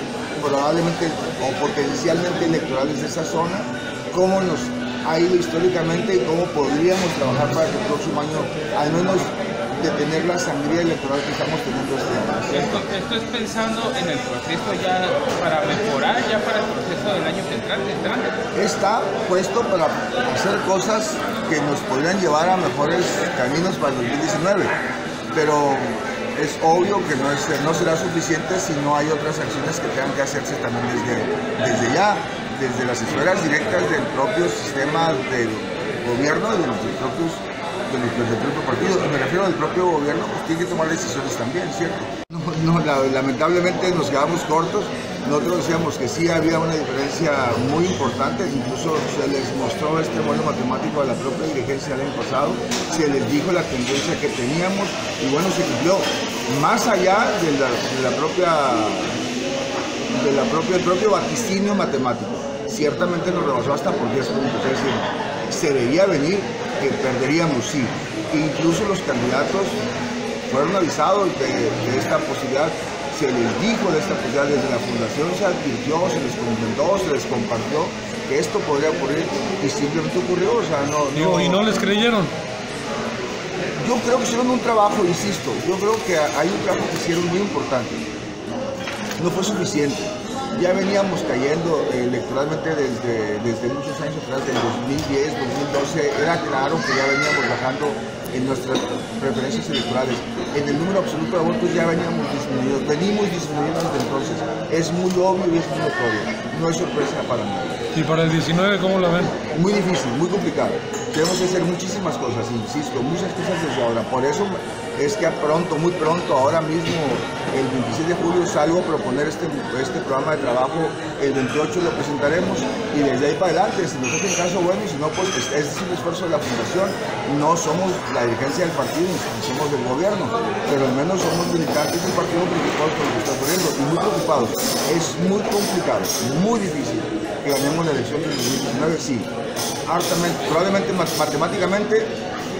probablemente o potencialmente electorales de esa zona, cómo nos ha ido históricamente y cómo podríamos trabajar para que el próximo año al menos detener la sangría electoral que estamos teniendo este año. Esto, esto es pensando en el proceso ya para mejorar, ya para el proceso. Está puesto para hacer cosas que nos podrían llevar a mejores caminos para el 2019, pero es obvio que no, es, no será suficiente si no hay otras acciones que tengan que hacerse también desde, desde ya desde las esferas directas del propio sistema del gobierno, de los propios de del propio partido, me refiero al propio gobierno, pues tiene que tomar decisiones también, ¿cierto? No, lamentablemente nos quedamos cortos, nosotros decíamos que sí había una diferencia muy importante, incluso se les mostró este modelo matemático a la propia dirigencia el año pasado, se les dijo la tendencia que teníamos y bueno, se cumplió más allá de la, propia de la propia, propio vaticinio matemático ciertamente nos rebasó hasta por 10 puntos. Es decir, se veía venir que perderíamos, sí. Incluso los candidatos fueron avisados de, esta posibilidad, se les dijo de esta posibilidad desde la fundación, se advirtió, se les comentó, se les compartió que esto podría ocurrir y simplemente ocurrió. O sea, no, ¿Y no les creyeron? Yo creo que hicieron un trabajo, insisto, yo creo que hay un trabajo que hicieron muy importante. No fue suficiente ya veníamos cayendo electoralmente desde, desde muchos años atrás, del 2010, 2012, era claro que ya veníamos bajando en nuestras preferencias electorales. En el número absoluto de votos ya veníamos disminuyendo, venimos disminuyendo desde entonces. Es muy obvio y es muy notorio, no es sorpresa para nadie. ¿Y para el 19 cómo la ven? Muy difícil, muy complicado. Tenemos que hacer muchísimas cosas, insisto, muchas cosas desde ahora. Por eso es que pronto, muy pronto, ahora mismo, el 26 de julio, salgo a proponer este, este programa de trabajo, el 28 lo presentaremos y desde ahí para adelante, si nos hacen caso, bueno, y si no, pues este es un esfuerzo de la Fundación, no somos la dirigencia del partido, somos del gobierno, pero al menos somos militantes del partido preocupados por lo que está ocurriendo y muy preocupados. Es muy complicado, muy difícil que ganemos la elección del 2019, sí. Hartamente, probablemente matemáticamente